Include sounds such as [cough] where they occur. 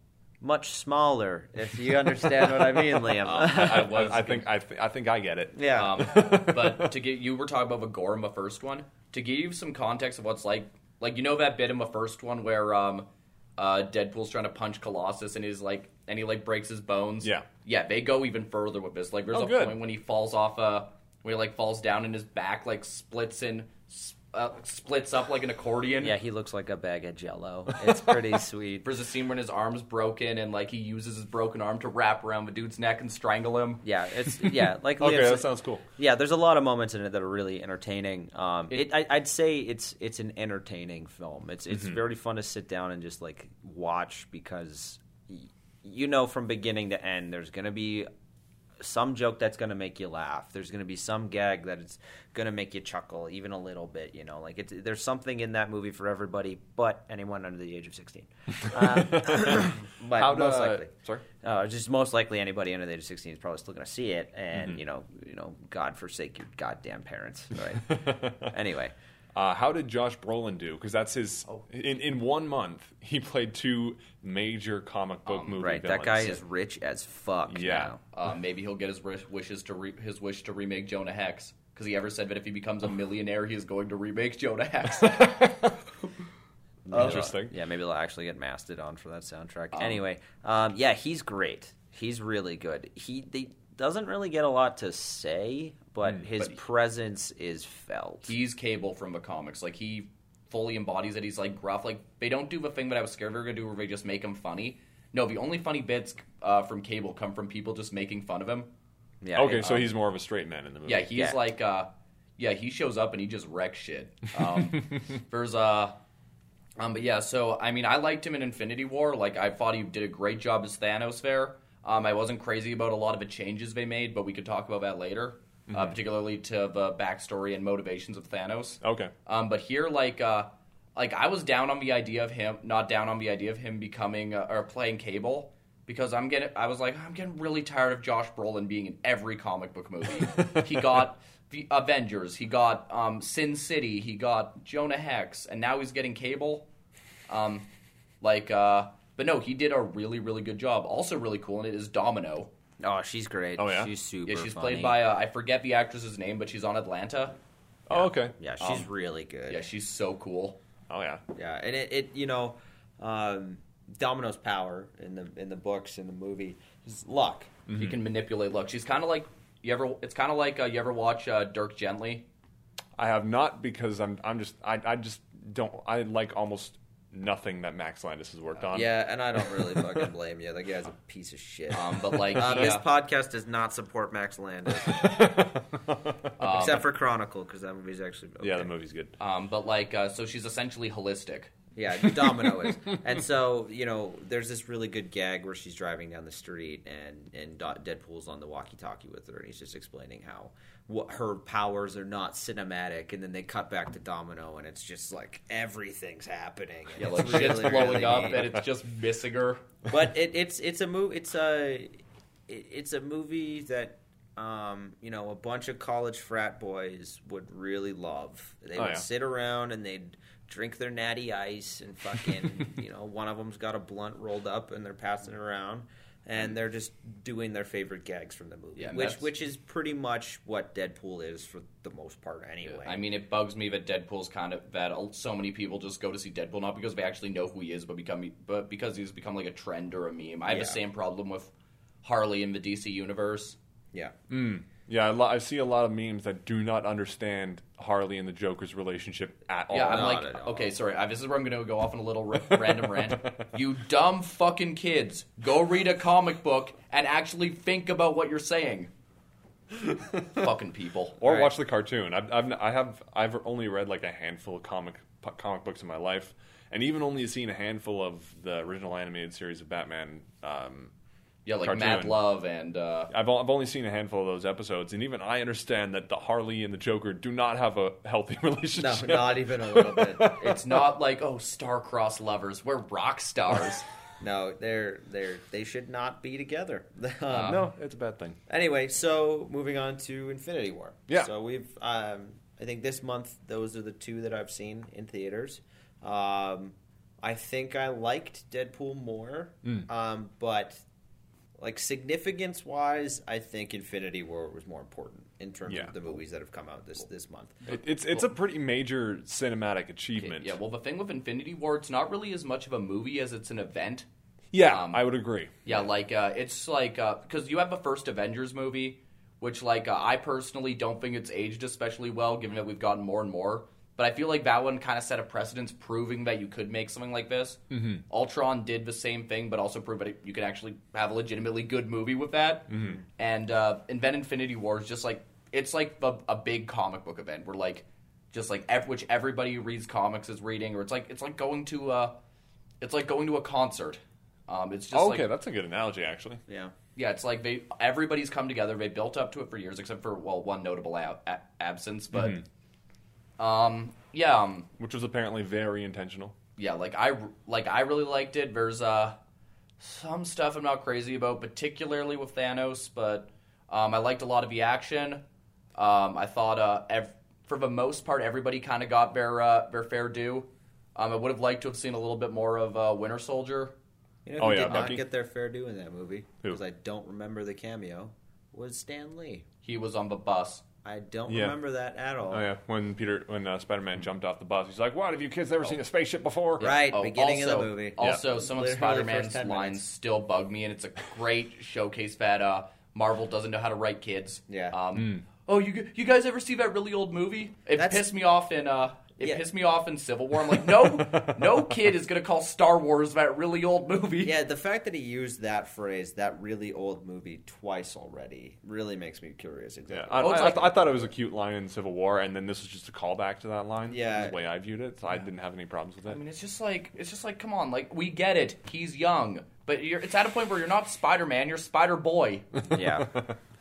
much smaller, if you understand what [laughs] I mean, Liam. Oh, I, I- was I think I, th- I think I get it. [laughs] yeah, Um, but to get you were talking about the gore in the first one. To give you some context of what's like, like you know that bit in the first one where um, uh, Deadpool's trying to punch Colossus and he's like, and he like breaks his bones. Yeah. yeah. They go even further with this. Like, there's Oh, a good. uh, point when he falls off a, where he like falls down and his back like splits and s- uh, splits up like an accordion. Yeah, he looks like a bag of jello. [laughs] It's pretty sweet. There's a scene when his arm's broken and like he uses his broken arm to wrap around the dude's neck and strangle him. Yeah, it's yeah, like Okay, Leah that said- sounds cool. yeah. There's a lot of moments in it that are really entertaining. Um, It- it, I, I'd say it's it's an entertaining film. It's it's Mm-hmm. very fun to sit down and just like watch because y- you know from beginning to end there's gonna be some joke that's gonna make you laugh. There's gonna be some gag that it's gonna make you chuckle even a little bit. You know, like it's, there's something in that movie for everybody, but anyone under the age [laughs] of sixteen. Um, [coughs] but How uh, most does likely. sorry? Uh, just most likely anybody under the age of 16 is probably still going to see it, and Mm-hmm. you know, you know, God forsake your [laughs] goddamn parents, right? anyway, Uh, how did Josh Brolin do? Because that's his. Oh. In, in one month, he played two major comic book movie Um, right? villains. That guy is rich as fuck. Yeah. now. Uh, maybe he'll get his wish, wishes to re- his wish to remake Jonah Hex because he ever said that if he becomes a millionaire, he is going to remake Jonah Hex. Interesting. Yeah, maybe they'll actually get Mastodon for that soundtrack. Oh. anyway, um, yeah, he's great. He's really good. He they, doesn't really get a lot to say, but his Mm, but- presence is felt. he's Cable from the comics. Like he fully embodies it. He's like gruff. Like they don't do the thing that I was scared they were gonna do, where they just make him funny. No, the only funny bits uh, from Cable come from people just making fun of him. yeah, Okay, it- so he's more of a straight man in the movie. Yeah, he's um, Yeah. like, uh, yeah, he shows up and he just wrecks shit. Um, there's uh, um, but yeah, so I mean, I liked him in Infinity War. Like, I thought he did a great job as Thanos there. Um, I wasn't crazy about a lot of the changes they made, but we could talk about that later, uh, particularly to the backstory and motivations of Thanos. Okay. Um, but here, like, uh, like I was down on the idea of him, not down on the idea of him becoming uh, or playing Cable, because I'm getting, I was like, I'm getting really tired of Josh Brolin being in every comic book [laughs] movie. he got the Avengers, he got um, Sin City, he got Jonah Hex, and now he's getting Cable. Um, like, uh, but no, he did a really, really good job. Also, really cool in it is Domino. oh, she's great. Oh, yeah? she's super. Yeah, she's funny. played by uh, I forget the actress's name, but she's on Atlanta. Oh, okay. Yeah, she's really good. um, Yeah, she's so cool. Oh, yeah. Yeah, and it, it you know, um, Domino's power in the in the books in the movie is luck. You can manipulate look. She's kind of like you ever. It's kind of like uh, you ever watch uh, Dirk Gently. I have not because I'm. I'm just. I. I just don't. I like almost nothing that Max Landis has worked on. Uh, Yeah, and I don't really fucking blame you. That guy's a piece of shit. Um, but [laughs] like [laughs] Uh, he, This uh, podcast does not support Max Landis, except for Chronicle, because that movie's actually okay. Yeah, the movie's good. um, but like uh, so she's essentially holistic. Yeah, Domino is. And so, you know, there's this really good gag where she's driving down the street and and Do- Deadpool's on the walkie-talkie with her and he's just explaining how what her powers are not cinematic and then they cut back to Domino and it's just like everything's happening. And Yeah, it's like shit's really, blowing really up neat. and it's just missing her. [laughs] But it, it's it's a move it's a it- it's a movie that um, you know, a bunch of college frat boys would really love. They Oh, would yeah. sit around and they'd drink their natty ice and [laughs] fucking, you know, one of them's got a blunt rolled up and they're passing it around and they're just doing their favorite gags from the movie, Yeah, and which that's- which is pretty much what Deadpool is for the most part anyway. I mean, it bugs me that Deadpool's kind of that al- so many people just go to see Deadpool not because they actually know who he is, but become but because he's become like a trend or a meme. I have Yeah. the same problem with Harley in the DC universe. [laughs] yeah. Yeah, a lot, I see a lot of memes that do not understand Harley and the Joker's relationship at all. Yeah, I'm Not like, at all. okay, sorry. I, this is where I'm going to go off on [laughs] a little r- random rant. You dumb fucking kids, go read a comic book and actually think about what [laughs] you're saying. fucking people. or Right. watch the cartoon. I've, I've I have I've only read like a handful of comic p- comic books in my life, and even only seen a handful of the original animated series of Batman. Um, Yeah, like Cartoon. Mad Love and uh, I've o- I've only seen a handful of those episodes, and even I understand that the Harley and the Joker do not have a healthy [laughs] No, relationship. [laughs] not even a little bit. it's not like oh, star-crossed lovers. We're [laughs] rock stars. No, they're they're they should not be together. [laughs] Um, No, it's a bad thing. Anyway, so moving on to Infinity War. Yeah. So we've, um, I think this month those are the two that I've seen in theaters. Um, I think I liked Deadpool more, Hmm. um, but like significance wise, I think Infinity War was more important in terms Yeah. of the movies that have come out this this month. It, it's it's a pretty major cinematic achievement. yeah, well, the thing with Infinity War, it's not really as much of a movie as it's an event. Yeah, um, I would agree. Yeah, like uh, it's like because you have the first Avengers movie, which like uh, I personally don't think it's aged especially well, given that we've gotten more and more But I feel like that one kind of set a precedence, proving that you could make something like this. Mm-hmm. Ultron did the same thing, but also proved that it- you could actually have a legitimately good movie with that. Mm-hmm. And uh, Invent Infinity War is just like it's like a, a big comic book event where like just like ev- which everybody who reads comics is reading, or it's like it's like going to a, it's like going to a concert. Um, it's just Oh, okay, like, that's a good analogy, actually. Yeah. yeah, it's like they everybody's come together. They built up to it for years, except for well, one notable a- a- absence. But um, yeah, um, Which was apparently very intentional. yeah, like I like I really liked it. There's uh some stuff I'm not crazy about, particularly with Thanos, but um, I liked a lot of the action. Um, I thought uh, ev- for the most part everybody kind of got their uh, their fair due. Um, I would have liked to have seen a little bit more of uh, Winter Soldier. You know, Oh, who yeah, did not Bucky? get their fair due in that movie Who? because I don't remember the cameo was Stan Lee. He was on the bus. I don't Yeah. remember that at all. Oh yeah, when Peter, when uh, Spider-Man jumped off the bus, he's like, "What have you kids ever seen a spaceship before?" Right, Oh, beginning also, of the movie. Also, some of Literally Spider first Man's 10 lines minutes. still bug me, and it's a great showcase that uh, Marvel doesn't know how to write kids. Yeah. Um, Oh, you gu- you guys ever see that really old movie? It That's- pissed me off in uh, it Yeah. pissed me off in Civil War. I'm like, [laughs] no, no kid is gonna call Star Wars that really old movie. Yeah, the fact that he used that phrase, that really old movie, twice already, really makes me curious. Yeah, Exactly. I, Oh, I, it's I, like- th- I thought it was a cute line in Civil War, and then this was just a callback to that line. Yeah. is the way I viewed it, so I didn't have any problems with I it. mean, it's just like it's just like, come on, like we get it. He's young, but you're, it's at a point where you're not Spider Man, you're Spider [laughs] Boy. [laughs] yeah.